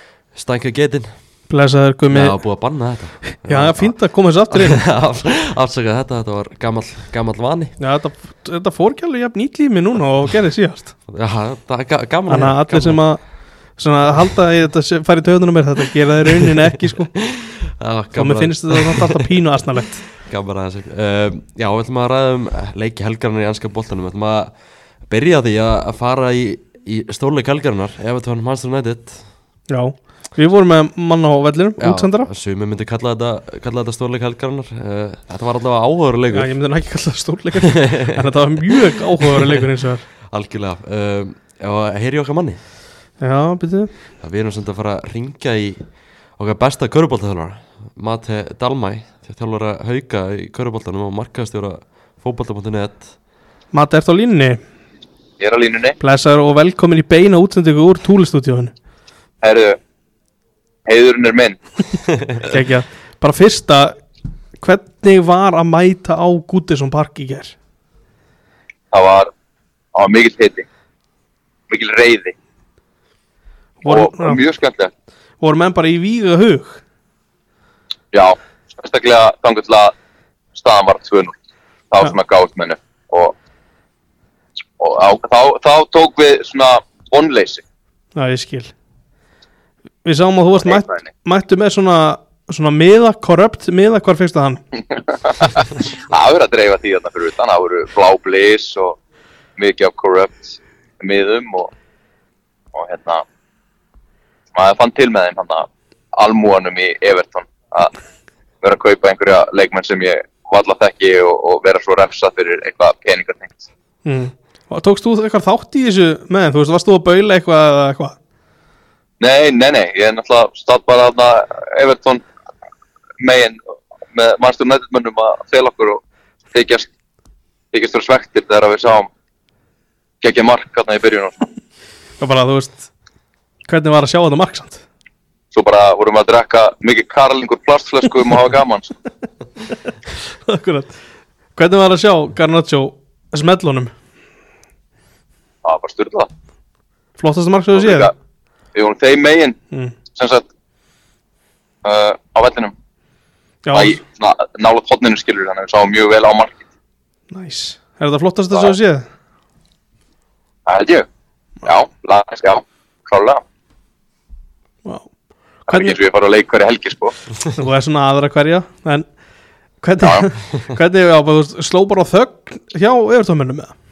Stænka getinn Blesaður Gumi Já, Já, búið að banna þetta það er fínt að koma þess aftur inn Af- Afsakað þetta, þetta var gamall, gamall vani Já, þetta, þetta fór ekki alveg jafn nýtt lími núna og gerði síðast Já, það er ga- gaman Þannig að allir sem að svona, halda að þetta sé- fari í töðunum er þetta gera þeir raunin ekki sko að Þá mér finnst þetta samt alltaf pínu asnalegt Gaman aðeins um, Já, við ætlum að ræða um leiki helgarinnar í ennska boltanum Við ætlum að byrja á því að að fara í, í stórleik helgarinnar Evertón Manchester United Já, við vorum með mann á vellinum, Já, útsendara Sumir myndi kalla þetta, kalla þetta stórleik helgarinnar uh, Þetta var allavega áhugaðurleikur Já, ég myndi hann ekki kalla það stórleikar En þetta var mjög áhugaður leikur eins og Algjörlega um, Já, heyri okkar manni þar Já, byrju Já, Við erum samt að fara að ringja í okkar besta körubóltaþjálfara Mate Dalmæ, þjálfara hauka í körubóltanum og markaðstjóra fótbolta.net Mata, ertu á línni? Ég er á línunni. Blesaður og velkomin í beina útsendingu úr túlistúdíóinu Herðu, heiðurinn er minn. Kekja. Bara fyrsta Hvernig var að mæta á Gútisson Park í gerð? Það var, það var mikil hiti, mikil reyði voru, og, og mjög skemmtilegt. voru menn bara í víga hug Já, staklega þangur til að staðan var 2-0. Það var Já. svona gátt mennu og, og á, þá, þá tók við svona vonleysi. Já, ég skil Við sáum að þú varst mætt, Leikmanni. mættu með svona, svona miða, korrupt miða, hvar fyrst að hann Það voru að dreifa því þarna fyrir utan. Það voru blá blís og mikið af corrupt miðum og, og hérna, maður fann til með þeim hann að almúanum í Everton að vera að kaupa einhverja leikmenn sem ég valla þekki og, og vera svo refsað fyrir eitthvað peningartengt. mm. Og Tókst þú eitthvað þátt í þessu með þeim? Þú veist, varst þú að baula eitthvað eða eitthvað? Nei, nei, nei, ég er náttúrulega státt bara þarna Everton megin með mannstur nættumönnum að fela okkur og þykjast, þykjast fyrir svektir þegar við sáum geggja mark þarna í byrjun og svona. Og bara, þú veist, hvernig var að sjá þetta marksamt? Svo bara vorum við að drekka mikið karlingur plastflöskum og hafa gaman. sko. Akkurat Hvernig var að sjá Garnaccio smellunum? Það var bara styrlað. Flottasta mark sem þú séð? Við vorum þeim megin, Mm. sem sagt, uh, á vellinum. Já, Það í næs nála tóninu skilur þannig að við sáum mjög vel á markið. nice. Er þetta flottasta sem þú séð? Það held ég. Já, lagast, já, klálega. Vá Það er ekki eins og ég fara að leika hverja helgi, sko. Þú er svona aðra hverja En hvernig, hvernig já, bara, þú veist, sló bara á þögn hjá yfirtómmunum með